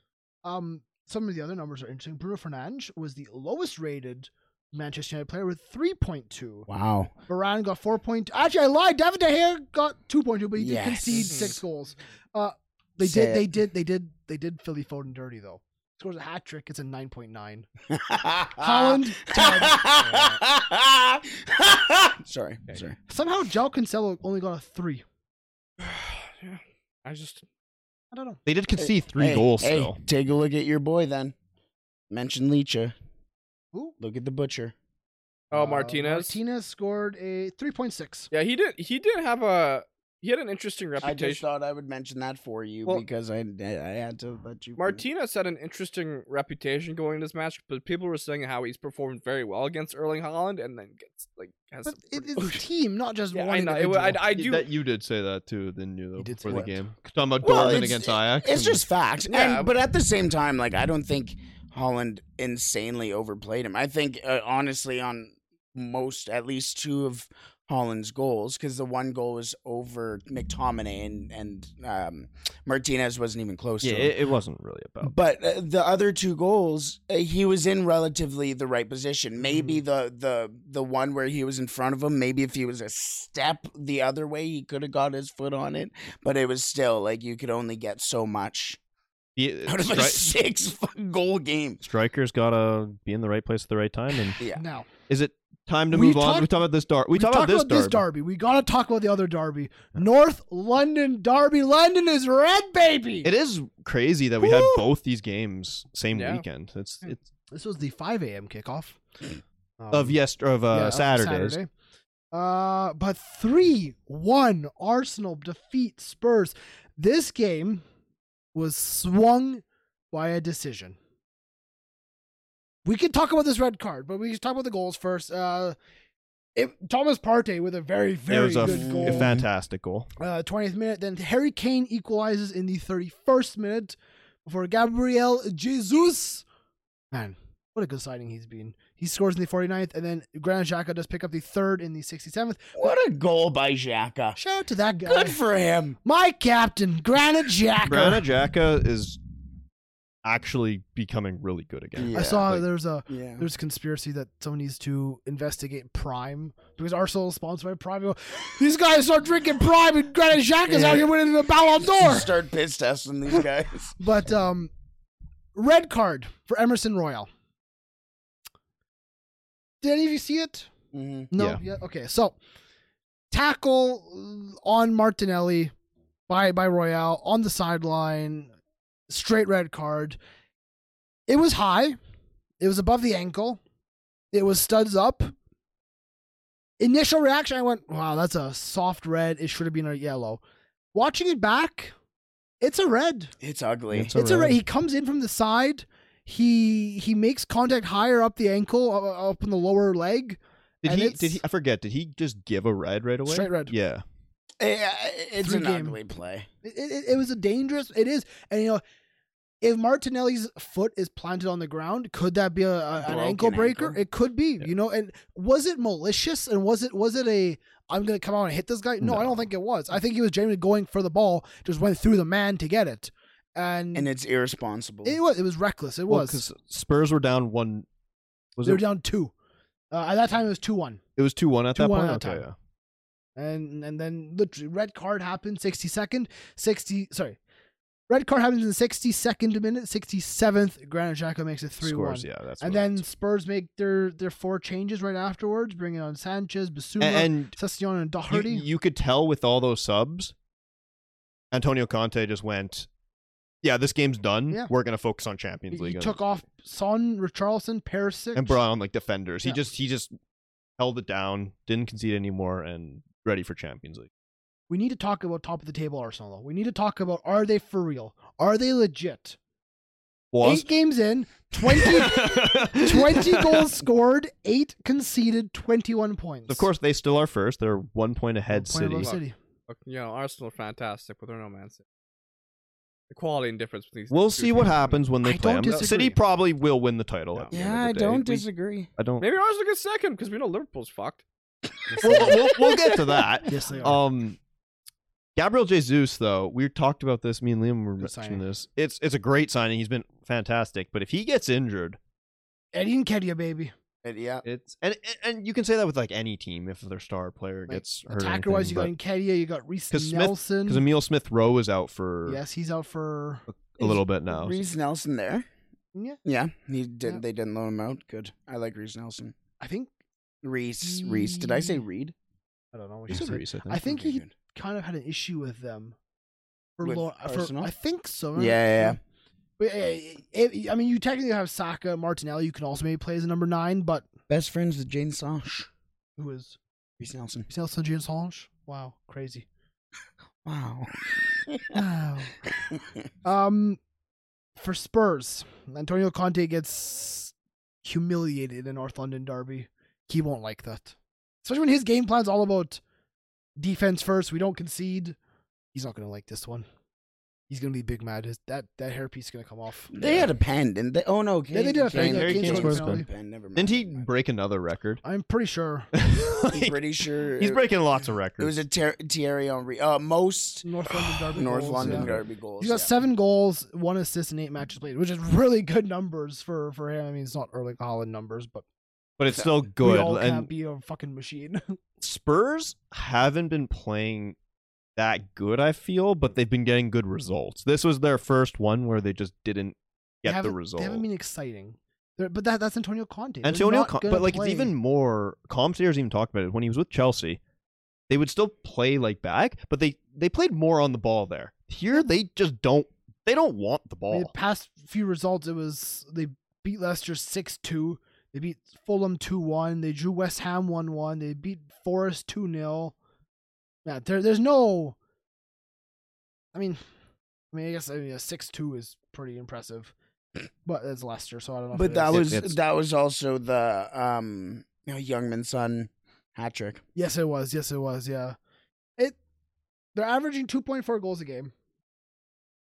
Um some of the other numbers are interesting. Bruno Fernandes was the lowest rated Manchester United player with three point two. Wow. Varane got four point actually I lied, David De Gea got two point two, but he Yes. Mm. did concede six goals. Uh they Say did it. they did they did they did Philly Foden dirty though. Scores a hat trick, it's a nine point nine. Ah. Holland, sorry, sorry. Somehow Jao Cancelo only got a three. I just. I don't know. They did concede Hey, three hey, goals hey, still. Take a look at your boy then. Mention Leecha. Who? Look at the butcher. Oh, Uh, Martinez. Martinez scored a 3.6. Yeah, he did. He did have a. He had an interesting I just reputation. thought I would mention that for you Well- because I I had to let you. Martinez had an interesting reputation going into this match, but people were saying how he's performed very well against Erling Holland, and then gets like has. But some it, pretty- it's a team, not just yeah, one. I know. It, wa- I, I do. That you did say that too, didn't you? Though, He did before say the that. game, talking about Well, Dortmund it's- against Ajax. It's and- just facts. Yeah. And, but at the same time, like I don't think Holland insanely overplayed him. I think uh, honestly on most at least two of Holland's goals because the one goal was over McTominay and and um, Martinez wasn't even close yeah, to him. it, it wasn't really about. But uh, the other two goals, uh, he was in relatively the right Mm-hmm. position. Maybe the the the one where he was in front of him. Maybe if he was a step the other way, he could have got his foot on it. But it was still like you could only get so much He- out of a stri- six fucking goal game. strikers gotta be in the right place at the right time. And Yeah. Now, is it time to We move talked- on? We talk about this dar. We, talk about talked this about this derby. We got to talk about the other derby. North London derby. London is red, baby. It is crazy that we had Woo! both these games same Yeah. weekend. It's it's this was the 5 a.m. kickoff. Um, of yester of uh, yeah, of Saturdays. Saturday. Uh, but 3 1 Arsenal defeat Spurs. This game was swung by a decision. We can talk about this red card, but we should talk about the goals first. Uh, it, Thomas Partey with a very, it very was a, good f- goal. a fantastic goal. uh, 20th minute. Then Harry Kane equalizes in the 31st minute for Gabriel Jesus. Man, what a good signing he's been. He scores in the 49th, and then Granit Xhaka does pick up the third in the 67th. What a goal by Xhaka! Shout out to that guy. Good for him. My captain, Granit Xhaka. Granit Xhaka is actually becoming really good again. Yeah. I saw like- there's a Yeah. there's a conspiracy that someone needs to investigate Prime because Arsenal is sponsored by Prime. These guys are drinking Prime, and Granit Xhaka's out here winning the Ballon d'Or. Start piss testing these guys. But um, red card for Emerson Royal. Did any of you see it? hmm No. Yeah. Okay. So tackle uh, on Martinelli by by Royale on the sideline, straight red card. It was high. It was above the ankle. It was studs up. Initial reaction, I went, "Wow, that's a soft red. It should have been a yellow." Watching it back, it's a red. It's ugly. It's It's all right. He comes in from the side. He he makes contact higher up the ankle, uh, up in the lower leg. Did And he? it's- Did he? I forget. Did he just give a red right away? Straight red. Yeah. Eh, eh, it's Three an game. ugly play. Mm-hmm. It, it, it was a dangerous. It is, and you know, if Martinelli's foot is planted on the ground, could that be a, a- an Broken ankle breaker? ankle. It could be, you know. And was it malicious? And was it was it a I'm gonna come out and hit this guy? No, I don't think it was. I think he was genuinely going for the ball, just went through the man to get it, and, and it's irresponsible. it was it was reckless. It was. because Spurs were down one. Was they were it? down two. Uh, at that time, it was two one. It was two one at that 2-1 point. at that okay, time. and and then literally red card happened 62nd 60 sorry red card happens in the 62nd minute 67th granit Xhaka makes it yeah. 3-1 Scores, yeah, that's. and what it then is. spurs make their their four changes right afterwards bringing on sanchez basuma and Sessignon and you, doherty you could tell with all those subs, Antonio Conte just went, yeah, this game's done. Yeah. We're gonna focus on Champions He- he League. took off son richarlison perisic and brought on like defenders. Yeah. He just he just held it down, didn't concede anymore, and ready for Champions League. we need to talk about top of the table arsenal though we need to talk about are they for real are they legit Was eight games in 20 20 goals scored, 8 conceded, 21 points. Of course, they still are first. They're one point One ahead. point above City. Look, City. Look, you know, Arsenal are fantastic, but they're no Man City. The quality and difference between these We'll two see what teams. happens when they I play don't 'em. disagree. City probably will win the title. Yeah. at the end of yeah, I the day. don't We- disagree. I don't. Maybe Arsenal gets second because we know Liverpool's fucked. we'll, we'll, we'll get to that. Yes, they are. Um, Gabriel Jesus, though, we talked about this. Me and Liam were Good signing. mentioning this. It's it's a great signing. He's been fantastic. But if he gets injured, Eddie and Kedia, baby. Uh, yeah. it's and and- and you can say that with like any team if their star player Like, gets hurt. Attacker wise, you got Nkedia, you got Reese because Nelson. because Emil Smith Rowe is out for yes, he's out for. a little bit now. Reese Nelson there. Yeah, Yeah, he did. Yeah. They didn't loan him out. Good. I like Reese Nelson. I think. Reese. Reese. Did I say Reed? I don't know. What He you said said. Reece, Mm. I think. I think Okay, he good. kind of had an issue with them. For, With Lo- for- Arsenal? I think so. Yeah, yeah, yeah. But, uh, it- I mean, you technically have Saka, Martinelli. You can also maybe play as a number nine, but Best friends with Jane Sash. who is Reese Nelson. Reece Nelson, James Holmes? Wow, crazy. Wow. Wow. Um, for Spurs, Antonio Conte gets humiliated in North London derby. He won't like that, especially when his game plan's all about defense first. We don't concede. He's not gonna like this one. He's gonna be big mad. His, that that hairpiece is gonna come off. they had a pen, didn't they? Oh no, Yeah, they did have pen. Harry Kane scored a penalty. pen. Never mind. Didn't he never mind. break another record? I'm pretty sure I'm Like, pretty sure he's it- breaking lots of It was records. a ter- Thierry Henry. Uh, most North London derby. North goals, London yeah. derby goals. He's got yeah. seven goals, one assist, and eight matches played, which is really good numbers for for him. I mean, it's not Erling Haaland numbers, but but it's still we good. all can't And be a fucking machine. Spurs haven't been playing that good, I feel, but they've been getting good results. This was their first one where they just didn't They get the haven't- result. They haven't been exciting. They're, but that, that's Antonio Conte. They're Antonio, not Con- gonna but like play. it's even more. Comstairs even talked about it when he was with Chelsea. They would still play like back, but they they played more on the ball there. Here they just don't. They don't want the I mean, the ball. past few results, it was they beat Leicester six two. They beat Fulham two one. They drew West Ham one one. They beat Forest two 0 Yeah, there, there's no. I mean, I mean, I guess I mean, a six two is pretty impressive, but it's Leicester, so I don't know. if But it that is. It- was it's- that was also the um you know, Youngman's son hat trick. Yes, it was. Yes, it was. Yeah, it. They're averaging two point four goals a game.